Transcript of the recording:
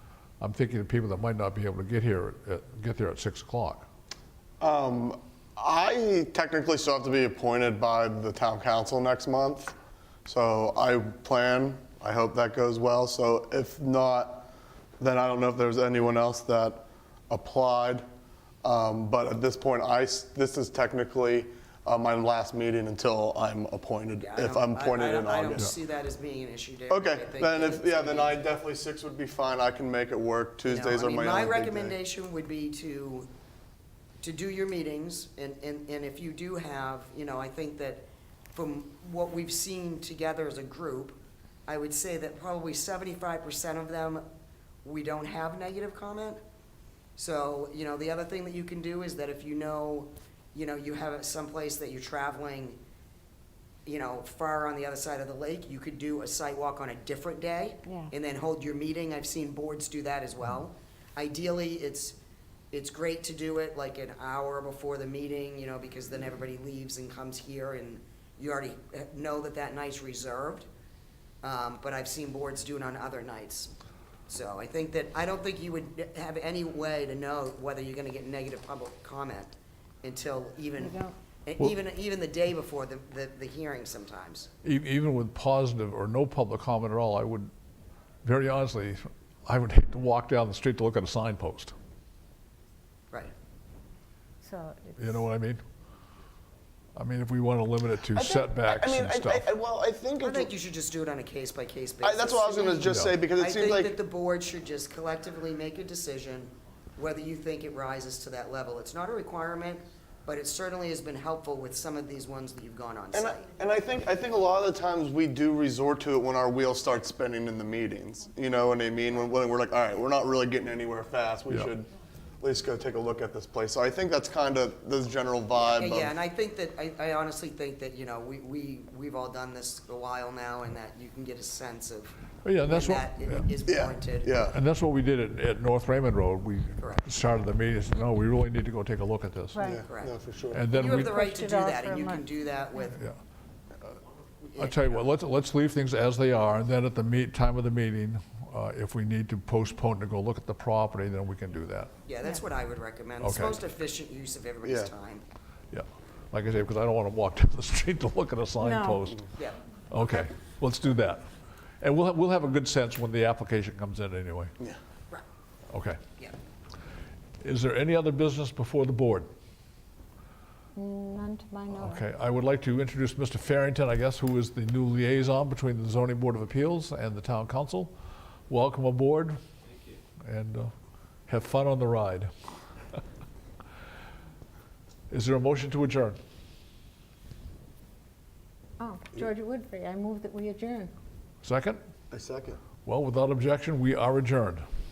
I'm thinking of people that might not be able to get here, at, get there at six o'clock. Um, I technically still have to be appointed by the town council next month. So I plan, I hope that goes well. So if not, then I don't know if there's anyone else that applied. Um, but at this point, I, s- this is technically uh, my last meeting until I'm appointed, Yeah, I if don't- I'm I- I appointed don't- in I don't August. see that as being an issue, Derek. I Okay, think that then if, it's yeah, gonna then be- I definitely, six would be fine. I can make it work. No, Tuesdays I are mean, my My only big day. recommendation would be to, to do your meetings, and, and, and if you do have, you know, I think that from what we've seen together as a group, I would say that probably seventy-five percent of them, we don't have negative comment. So, you know, the other thing that you can do is that if you know, you know, you have someplace that you're traveling, you know, far on the other side of the lake, you could do a site walk on a different day. Yeah. And then hold your meeting. I've seen boards do that as well. Ideally, it's, it's great to do it like an hour before the meeting, you know, because then everybody leaves and comes here and you already eh, know that that night's reserved. Um, but I've seen boards do it on other nights. So I think that, I don't think you would have any way to know whether you're gonna get negative public comment until even, You don't. eh, even, even the day before the, the, the hearing sometimes. E- even with positive or no public comment at all, I would, very honestly, I would hate to walk down the street to look at a signpost. Right. So it's. You know what I mean? I mean, if we want to limit it to I think- I- setbacks I mean, and I- I- stuff. I- Well, I think. I if- think you should just do it on a case-by-case I- basis. That's what I was going to just Yeah. say, because I it seems think that like, the board should just collectively make a decision whether you think it rises to that level. It's not a requirement, but it certainly has been helpful with some of these ones that you've gone on and I, site. and I think, I think a lot of the times we do resort to it when our wheels start spinning in the meetings. You know what I mean? When, when we're like, all right, we're not really getting anywhere fast. We Yeah. should at least go take a look at this place. So I think that's kind of the general Yeah, vibe Yeah, and of, I think that, I, I honestly think that, you know, we, we, we've all done this a while now and that you can get a sense of. Oh, yeah, that's when what- That i- yeah. is yeah, warranted. yeah. And that's what we did at, at North Raymond Road. We Correct. started the meeting, and said, no, we really need to go take a look at this. Right. Yeah, Correct. No, for sure. And You then we, have the right to Pushed do it off that for and a you can month. do that with. yeah. I'll tell you what, let's, let's leave things as they are, and then at the meet, time of the meeting, uh, if we need to postpone to go look at the property, then we can do that. Yeah, that's what I would recommend. It's the Okay. most efficient use of everybody's Yeah. time. Yeah, like I say, because I don't want to walk down the street to look at a signpost. Yeah. Okay, let's do that. And we'll, we'll have a good sense when the application comes in anyway. Yeah. Right, Okay. yeah. Is there any other business before the board? None to my Uh-huh. knowledge. Okay, I would like to introduce Mr. Farrington, I guess, who is the new liaison between the zoning board of appeals and the town council. Welcome aboard. And uh, have fun on the ride. Is there a motion to adjourn? Oh, Georgia Woodbury, I move that we adjourn. Second? I second. Well, without objection, we are adjourned.